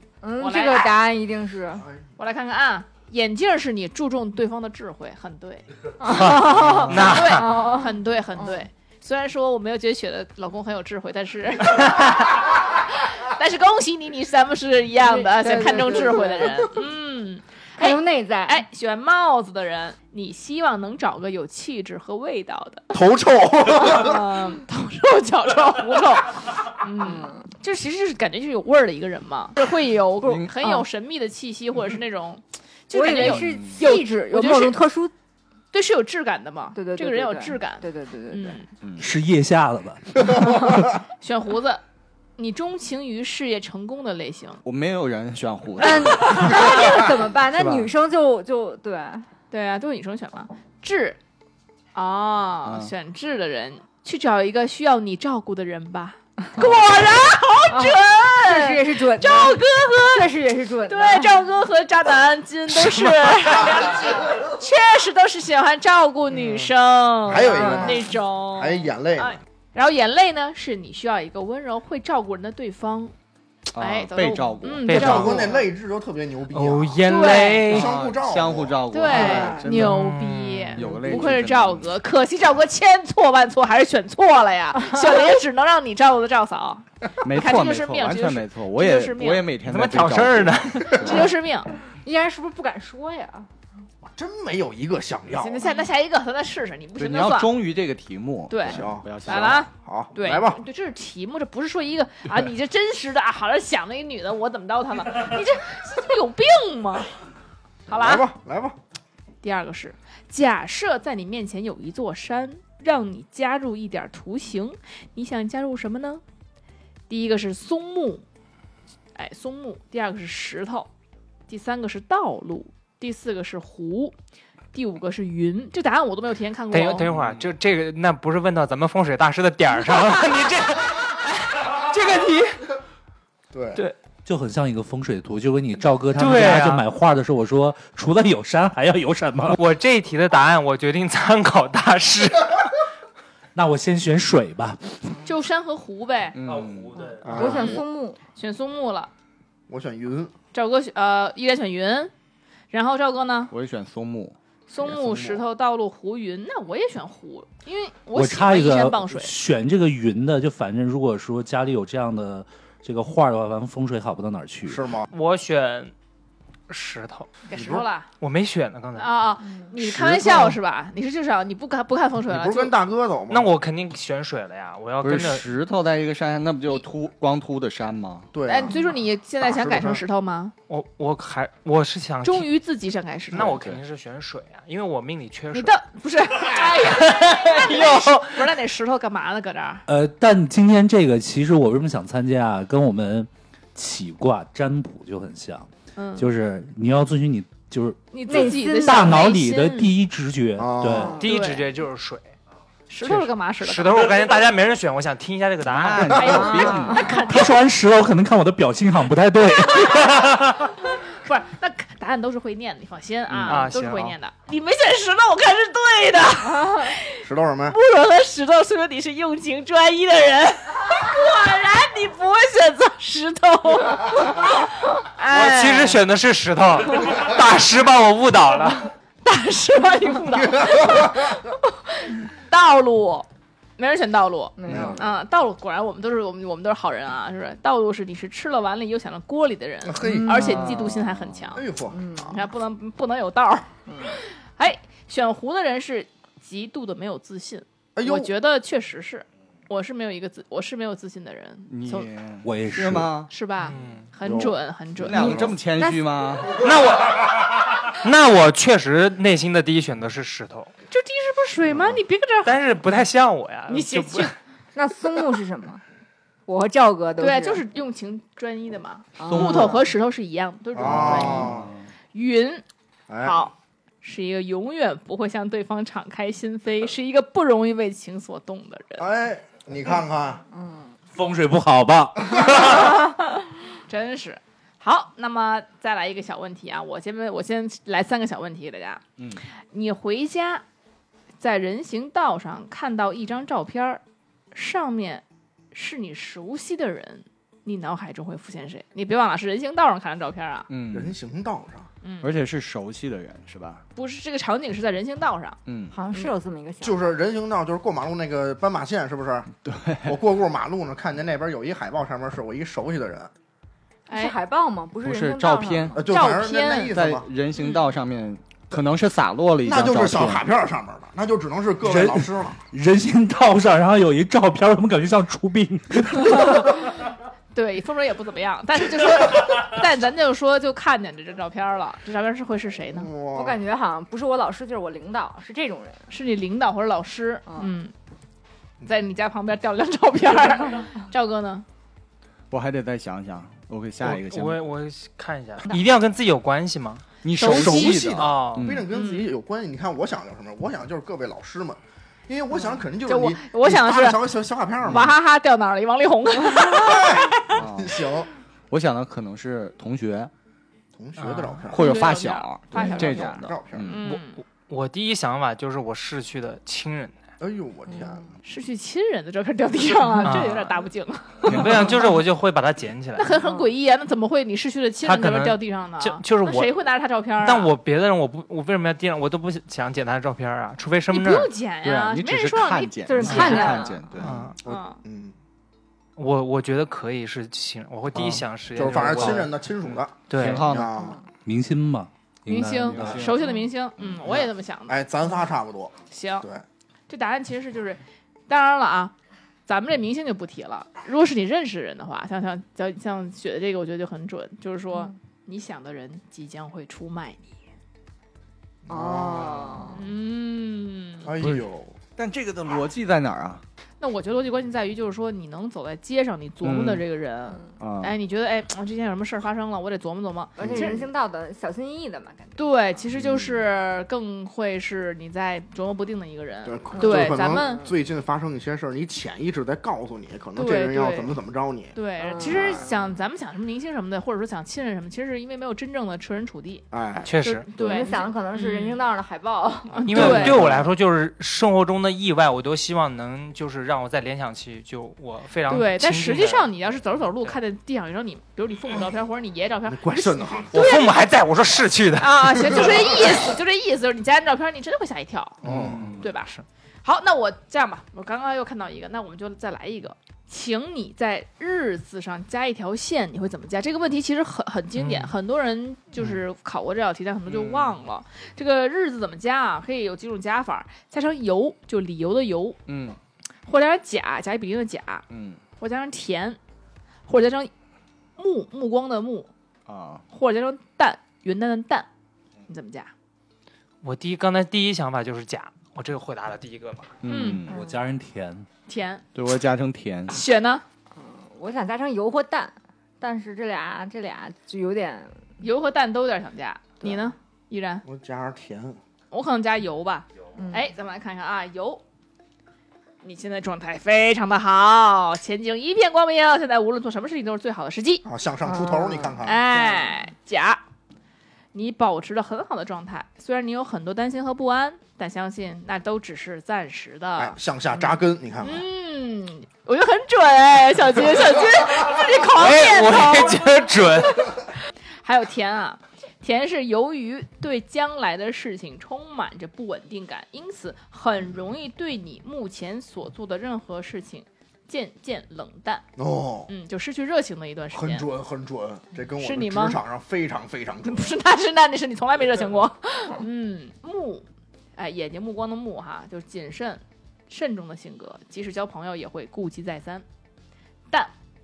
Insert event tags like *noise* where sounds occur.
我来哎嗯，这个答案一定是我来看看啊。眼镜儿是你注重对方的智慧，很对， *laughs* 那哦对，很对，很对。虽然说我没有觉得雪的老公很有智慧，但是， *laughs* 但是恭喜你，你咱们是一样的，对对且看重对智对慧的人。嗯，看重内在。哎，选帽子的人，你希望能找个有气质和味道的，头臭， *laughs* 嗯，头臭、脚臭、狐臭，嗯，这其实就是感觉就是有味儿的一个人嘛，就会有您很有神秘的气息，或者是那 *laughs* 种，就嗯我感以觉为有是气质，有我觉得某种是特殊。对是有质感的嘛，对对，对这个人有对对质感，对对对对对。嗯，是腋下的吧？选胡子，你钟情于事业成功的类型，我没有人选胡子，啊那嗯那这个哎怎么 *laughs* 办？那是吧女生就就 *laughs* 对，对啊，都是女生选了，质，哦，嗯选质的人去找一个需要你照顾的人 *laughs* 吧，哦确实也是准的。赵 *laughs* 哥哥确实也是准的。对，赵哥和渣男金都是， *laughs* 确实都是喜欢照顾嗯女生，还有一个啊呢那种，还有眼泪呢，哎然后眼泪呢，是你需要一个温柔会照顾人的对方，啊哎，被照顾，嗯，被赵照照哥那泪痣都特别牛逼啊，哦，眼泪对相互照顾相互照顾，哎对，真的牛逼。有个类似不愧是真的赵哥，可惜赵哥千错万错还是选错了呀，选了也只能让你照顾的赵嫂，没看这就错没是错，命完这全就是没错，我这也就是命我也每天怎么在被照挑顾事儿呢？？这就是命。依然是不是不敢说呀？真没有一个想要行，那的。下那下一个，咱再试试，你不对，行你就要算。忠于这个题目，对行不要来了啊！好，对，来吧，对，这是题目，这不是说一个啊，你这真实的啊，好像想了一女的，我怎么着她了？你这这不有病吗？好了来啊，吧，来吧，第二个是假设在你面前有一座山，让你加入一点图形，你想加入什么呢？第一个是松木，哎，松木；第二个是石头；第三个是道路；第四个是湖；第五个是云。这答案我都没有提前看过、哎等一哦。等一会儿，这这个那不是问到咱们风水大师的点儿上了？ *laughs* 你这这个题，对对就很像一个风水图，就跟你赵哥他们对啊家就买画的时候，我说除了有山还要有什 *laughs* 么？我这一题的答案，我决定参考大师。那我先选水吧。就山和湖呗，嗯，啊我选松木，选松木了。我选云，赵哥选呃，依然选云，然后赵哥呢，我也选松木，松松木、木石头、道路、湖、云，那我也选湖，因为我喜插欢一依山个傍，水。选这个云的，就反正如果说家里有这样的这个画的话，反正风水好不到哪儿去。是吗？我选石头，给石头了我没选呢，刚才。啊啊！你开玩笑是吧？你是至少你不看不看风水你了，不是就跟大哥走吗？那我肯定选水了呀！我要不跟是着石头在一个山，那不就秃光秃的山吗？对啊哎，所以说你现在想改成石头吗？我，我还我是想终于，于自己想改石头，啊那我肯定是选水啊，因为我命里缺你水。的不是？哎呀，哟，不是那那石头干嘛呢？搁这儿呃，但今天这个其实我为什么想参加啊，跟我们起卦占卜就很像，嗯，就是你要遵循你就是你自己的内心大小脑内里的心第一直觉，哦第一直觉就是水。石头是干嘛使的？石头，我感觉大家没人选，我想听一下这个答案。哎呀有病啊那肯对。他说完石头，可能看我的表情好像不太对。不是，那肯答案都是会念的，你放心嗯啊，啊都是行会好念的。你没选石头，我看是对的。石头什么呀？不融合石头，说明你是用情专一的人。 *laughs* 果然你不会选择石头。我哎其实选的是石 *laughs* 头，大师把我误导了。大师把你误导。道路，没人选道路。没有。嗯，道路果然我们都是我们我们都是好人啊，是不是？道路是你是吃了碗里又想着锅里的人，嘿，而且嫉妒心还很强。哎呦嚯，嗯你看不能不能有道儿。哎，选胡的人是极度的没有自信。哎呦我，觉得确实是，我是没有一个自，我是没有自信的人，你从我也是吗？是吧？嗯很准，很准你。俩这么谦虚吗？那我， *laughs* 那我确实内心的第一选择是石头，就第一是不是水吗？你别搁这儿。但是不太像我呀。你就不写 *laughs* 去那松木是什么？ *laughs* 我和赵哥都对，就是用情专一的嘛。啊木头和石头是一样的，都是用情专一。哦啊，云哎，好，是一个永远不会向对方敞开心扉，是一个不容易为情所动的人。哎，你看看，风水不好吧？真是。好，那么再来一个小问题啊，我先问，我先来三个小问题给大家。嗯，你回家在人行道上看到一张照片儿，上面是你熟悉的人，你脑海中会浮现谁？你别忘了是人行道上看的照片啊，人嗯，行道上而且是熟悉的人是吧？不是这个场景是在人行道上。嗯，好像是有这么一个想就是人行道，就是过马路那个斑马线，是不是？对，我过过马路呢，看见那边有一海报，上面是我一熟悉的人，哎，是海报吗？不是不人是行照道上片吗呃就反正照片那那意思在吧，人行道上面可能是洒落了一那张照就是小片，卡片上面了，那就只能是各位人老师了。 *laughs* 人行道上，然后有一照片，我们感觉像出殡。对，风水也不怎么样，但是就说， *laughs* 但咱就说就看见这张照片了，这照片是会是谁呢？我我感觉好像不是我老师，就是我领导，是这种人。是你领导或者老师，啊嗯，在你家旁边掉了张照片儿， *laughs* 赵哥呢？我还得再想想，我给下一个想法。我我我看一下，一定要跟自己有关系吗？你熟熟悉的，哦，不一嗯定跟自己有关系。你看，我想要什么？我想就是各位老师们，因为我想肯定就是嗯就我你，我想的你发个是小小小卡片娃嘛。哈哈掉哪儿了？一王力宏，啊行，我想的可能是同学同学的照片，或者发同学啊的小，发小对这照种片照的。片嗯，嗯，我第一想法就是我逝去的亲 *laughs* 人，哎呦我天，失去亲人的照片掉地上了，啊这有点打不敬。对呀，就是我就会把它捡起来那。很很诡异啊！那怎么会你失去了亲人他照可能片掉地上呢？就就是那我谁会拿着他照片啊？但我别的人我不我为什么要盯上？我都不想捡他的照片啊，除非身你份不证。用捡对呀，啊，你没只人是说让看你见，就是你只看见看了见，对。啊，嗯，嗯，我我觉得可以是亲人，我会第一想实验就是反正我亲人的亲属的对挺，好嗯的，啊。明星嘛，明星明星熟悉的明星，嗯，我也这么想的。哎，咱仨差不多，行，对，这答案其实是就是，当然了啊，咱们这明星就不提了。如果是你认识的人的话，像像像像雪的这个，我觉得就很准，就是说你想的人即将会出卖你。哦，嗯，啊哎呦，但这个的逻辑在哪儿啊？那我觉得逻辑关键在于，就是说你能走在街上，你琢磨嗯的这个人，啊，哎，你觉得哎，之前有什么事儿发生了，我得琢磨琢磨。而且人行道的小心翼翼的嘛，感觉。对，其实嗯就是更会是你在琢磨不定的一个人。就是可咱们能最近发生一些事儿，你潜意识在告诉你，可能这对人要对怎么怎么着你。对，嗯其实想咱们想什么明星什么的，或者说想亲人什么，其实是因为没有真正的处人处地。哎，确就实，我对们，想的可能是人行道上的海报， *laughs* *laughs* 因为对对我来说，就是生活中的意外，我都希望能就是让我再联想起，就我非常对，但亲实近际的哎上人，你要是走着走着路看见地上有张你，比如你父母照片或者你爷爷照片那怪瘆得慌。我父母还在，我说逝去的，啊，行，就这意思，就这意思，就是你家人照片，你真的会吓一跳，嗯，对吧？是，好，那我这样吧，我刚刚又看到一个，那我们就再来一个，请你在日字上加一条线，你会怎么加？这个问题其实很很经典，嗯很多人就是考过这道题，但很多就忘了、这个日字怎么加啊？可以有几种加法，加成由，就理由的由，嗯或者加上甲，甲乙丙丁的甲，嗯或者加上田，或者加上目目光的目，啊，或者加上淡云淡的淡，你怎么加？我第一刚才第一想法就是假，我这个回答了第一个嘛，嗯嗯，我家人甜，田对我加成甜，雪呢？我想加成油或蛋，但是这俩这俩就有点油和蛋都有点想加，对你呢？依然，我加上甜，我可能加油吧。嗯哎，咱们来看看啊，油。你现在状态非常的好，前景一片光明。现在无论做什么事情都是最好的时机。啊，向上出头，啊你看看，哦哎，甲，你保持着很好的状态，虽然你有很多担心和不安，但相信那都只是暂时的。哎，向下扎根，你看看，嗯，我觉得很准哎，小金，小金自己狂哎，点我也头。觉得 *laughs* 准，还有田啊，田是由于对将来的事情充满着不稳定感，因此很容易对你目前所做的任何事情渐渐冷淡，哦，嗯，就失去热情的一段时很间。准，很准，这跟我是们你职吗场上非常非常准不。是，那是那那是你从来没热情过。 *laughs* 嗯，目，哎，眼睛目光的目哈，就是谨慎、慎重的性格，即使交朋友也会顾忌再三。但